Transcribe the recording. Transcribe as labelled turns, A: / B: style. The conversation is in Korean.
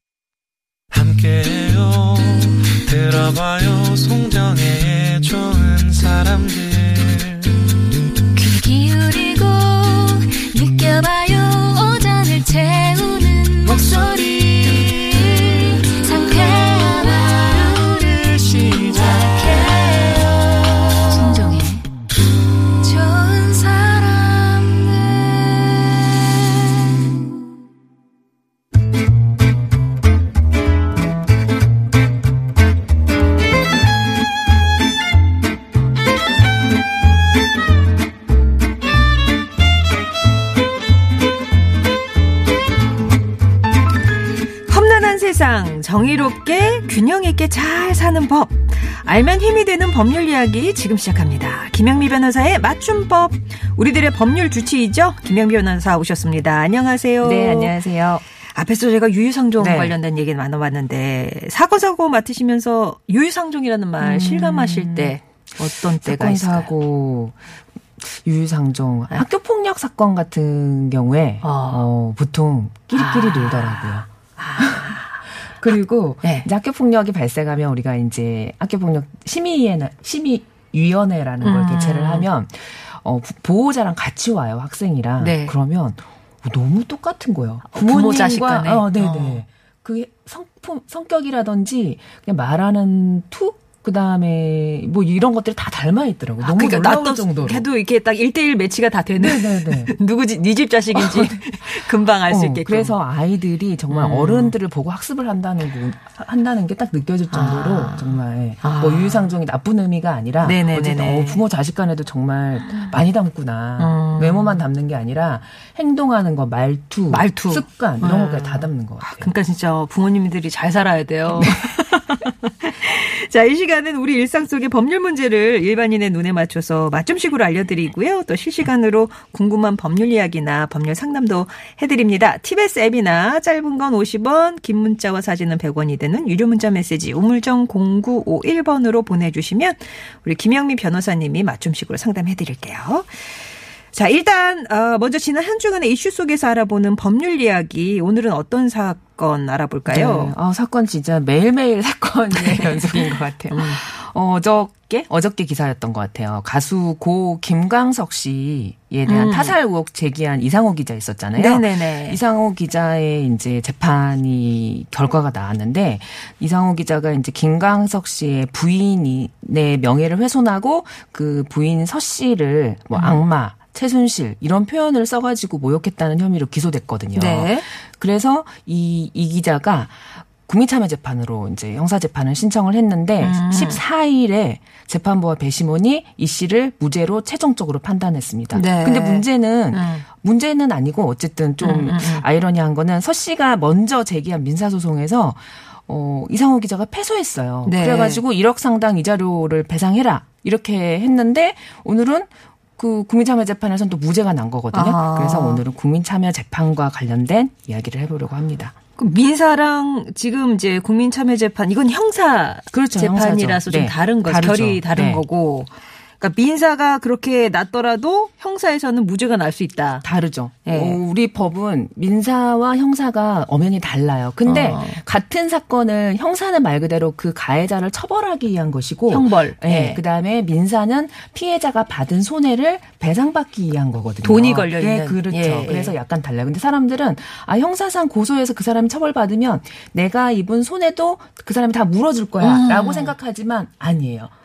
A: 함께해요. 들어봐요. 송정의 좋은 사람들.
B: 귀 기울이
C: 세상 정의롭게 균형 있게 잘 사는 법 알면 힘이 되는 법률 이야기 지금 시작합니다. 김영미 변호사의 맞춤법 우리들의 법률 주치의죠. 김영미 변호사 오셨습니다. 안녕하세요.
D: 네, 안녕하세요.
C: 앞에서 제가 유유상종
D: 네.
C: 관련된 얘기 나눠봤는데 사건 사고 맡으시면서 유유상종이라는 말 실감하실 때 어떤 때가
D: 음. 사고 유유상종 학교 폭력 사건 같은 경우에
C: 어.
D: 어, 보통 끼리끼리
C: 아.
D: 놀더라고요. 그리고
C: 네.
D: 이제 학교 폭력이 발생하면 우리가 이제 학교 폭력 심의위원 심의위원회라는 걸
C: 음.
D: 개최를 하면 어, 부- 보호자랑 같이 와요 학생이랑
C: 네.
D: 그러면 너무 똑같은 거예요.
C: 부모 자식 간에?
D: 어, 네네.
C: 어.
D: 그 성품 성격이라든지 그냥 말하는 투 그다음에 뭐 이런 것들이 다 닮아 있더라고요. 너무
C: 그러니까
D: 놀라울 정도로.
C: 해도 이렇게 딱 1대1 매치가 다 되는
D: 네네네.
C: 누구지 네 집 자식인지 금방 알수
D: 어,
C: 있게끔.
D: 그래서 아이들이 정말
C: 음.
D: 어른들을 보고 학습을 한다는 거, 한다는 게 딱 느껴질 정도로
C: 아.
D: 정말
C: 아.
D: 뭐 유유상종이 나쁜 의미가 아니라
C: 네네네네.
D: 어쨌든 어, 부모 자식 간에도 정말 많이 닮구나
C: 음.
D: 외모만 닮는 게 아니라 행동하는 거 말투,
C: 말투.
D: 습관 이런
C: 음.
D: 것까지 다 닮는 것 같아요.
C: 그러니까 진짜 부모님들이 잘 살아야 돼요.
D: 네.
C: 자, 이 시간은 우리 일상 속의 법률 문제를 일반인의 눈에 맞춰서 맞춤식으로 알려드리고요. 또 실시간으로 궁금한 법률 이야기나 법률 상담도 해드립니다. TBS 앱이나 짧은 건 50원, 긴 문자와 사진은 100원이 되는 유료 문자 메시지 우물정 0951번으로 보내주시면 우리 김영미 변호사님이 맞춤식으로 상담해드릴게요. 자, 일단 어, 먼저 지난 한 주간의 이슈 속에서 알아보는 법률 이야기. 오늘은 어떤 사건 알아볼까요?
D: 네. 아, 사건 진짜 매일매일 사건의 연속인 것 같아요.
C: 음.
D: 어, 어저께, 어저께 기사였던 것 같아요. 가수 고 김광석 씨에 대한
C: 음.
D: 타살 의혹 제기한 이상호 기자 있었잖아요.
C: 네네네.
D: 이상호 기자의 이제 재판이 결과가 나왔는데 이상호 기자가 이제 김광석 씨의 부인의 명예를 훼손하고 그 부인 서 씨를 뭐
C: 음.
D: 악마 최순실 이런 표현을 써가지고 모욕했다는 혐의로 기소됐거든요.
C: 네.
D: 그래서 이, 이 기자가 국민참여재판으로 이제 형사재판을 신청을 했는데
C: 음.
D: 14일에 재판부와 배심원이 이 씨를 무죄로 최종적으로 판단했습니다.
C: 네.
D: 근데 문제는
C: 음.
D: 문제는 아니고 어쨌든 좀
C: 음, 음, 음.
D: 아이러니한 거는 서 씨가 먼저 제기한 민사소송에서 어, 이상호 기자가 패소했어요.
C: 네.
D: 그래가지고 1억 상당 이자료를 배상해라. 이렇게 했는데 오늘은 그 국민참여재판에서는 또 무죄가 난 거거든요.
C: 아.
D: 그래서 오늘은 국민참여재판과 관련된 이야기를 해보려고 합니다.
C: 그 민사랑 지금 이제 국민참여재판 이건 형사
D: 그렇죠,
C: 재판이라서
D: 형사죠.
C: 좀
D: 네,
C: 다른 거죠.
D: 다르죠.
C: 결이 다른
D: 네.
C: 거고. 그러니까 민사가 그렇게 낮더라도 형사에서는 무죄가 날 수 있다.
D: 다르죠.
C: 네.
D: 어, 우리 법은 민사와 형사가 엄연히 달라요. 근데
C: 어.
D: 같은 사건을 형사는 말 그대로 그 가해자를 처벌하기 위한 것이고
C: 형벌.
D: 네.
C: 네.
D: 그다음에 민사는 피해자가 받은 손해를 배상받기 위한 거거든요.
C: 돈이 걸려 있는.
D: 네, 그렇죠.
C: 예, 예.
D: 그래서 약간 달라요. 근데 사람들은 아 형사상 고소해서 그 사람이 처벌받으면 내가 입은 손해도 그 사람이 다 물어줄
C: 음.
D: 거야라고 생각하지만 아니에요.